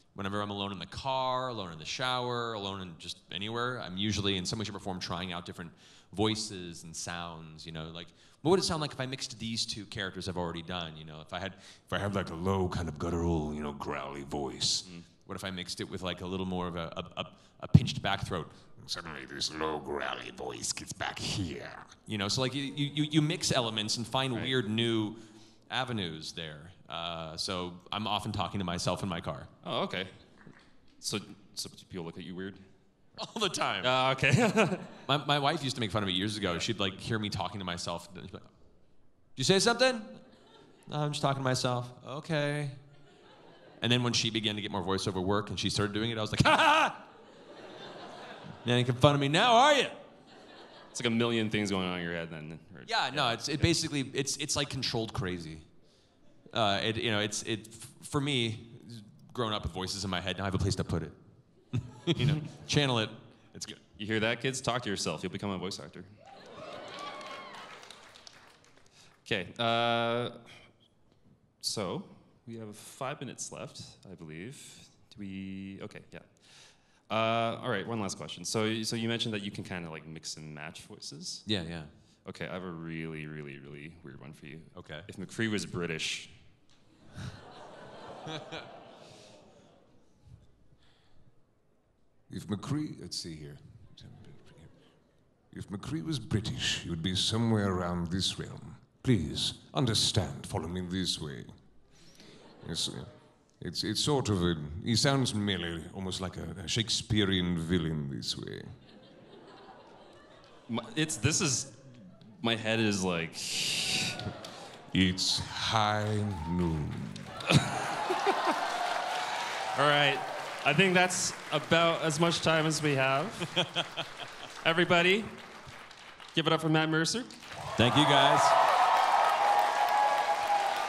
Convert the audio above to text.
Whenever I'm alone in the car, alone in the shower, alone in just anywhere, I'm usually in some way, shape, or form trying out different voices and sounds. You know, like what would it sound like if I mixed these two characters I've already done? You know, if I had If I have like a low, kind of guttural, you know, growly voice, mm-hmm. What if I mixed it with like a little more of a, a, a, a pinched back throat? Suddenly this low, growly voice gets back here. You know, so like you, you, you mix elements and find weird new avenues there. Uh, so I'm often talking to myself in my car Oh, okay. So, so people look at you weird. all the time. Uh, okay. my, my wife used to make fun of me years ago. She'd like hear me talking to myself. she'd be like, Did you say something? No, I'm just talking to myself. Okay. And then when she began to get more voiceover work and she started doing it, I was like, ha ha! You making fun of me now, are you? it's like a million things going on in your head then. or- Yeah, no, it's it basically it's it's like controlled crazy. Uh, it you know it's it for me, growing up with voices in my head, now I have a place to put it. you know, channel it. It's good. You hear that, kids? Talk to yourself. You'll become a voice actor. Okay. Uh, so we have five minutes left, I believe. Do we? Okay. Yeah. Uh, all right. One last question. So, so you mentioned that you can kind of like mix and match voices. Yeah, yeah. Okay. I have a really, really, really weird one for you. Okay. If McCree was British, If McCree, let's see here. If McCree was British, he would be somewhere around this realm. Please, understand, follow me this way. It's, uh, it's, it's sort of a, he sounds merely almost like a, a Shakespearean villain this way. my, it's this is my head is like. It's high noon. All right. I think that's about as much time as we have. Everybody, give it up for Matt Mercer. Thank you guys.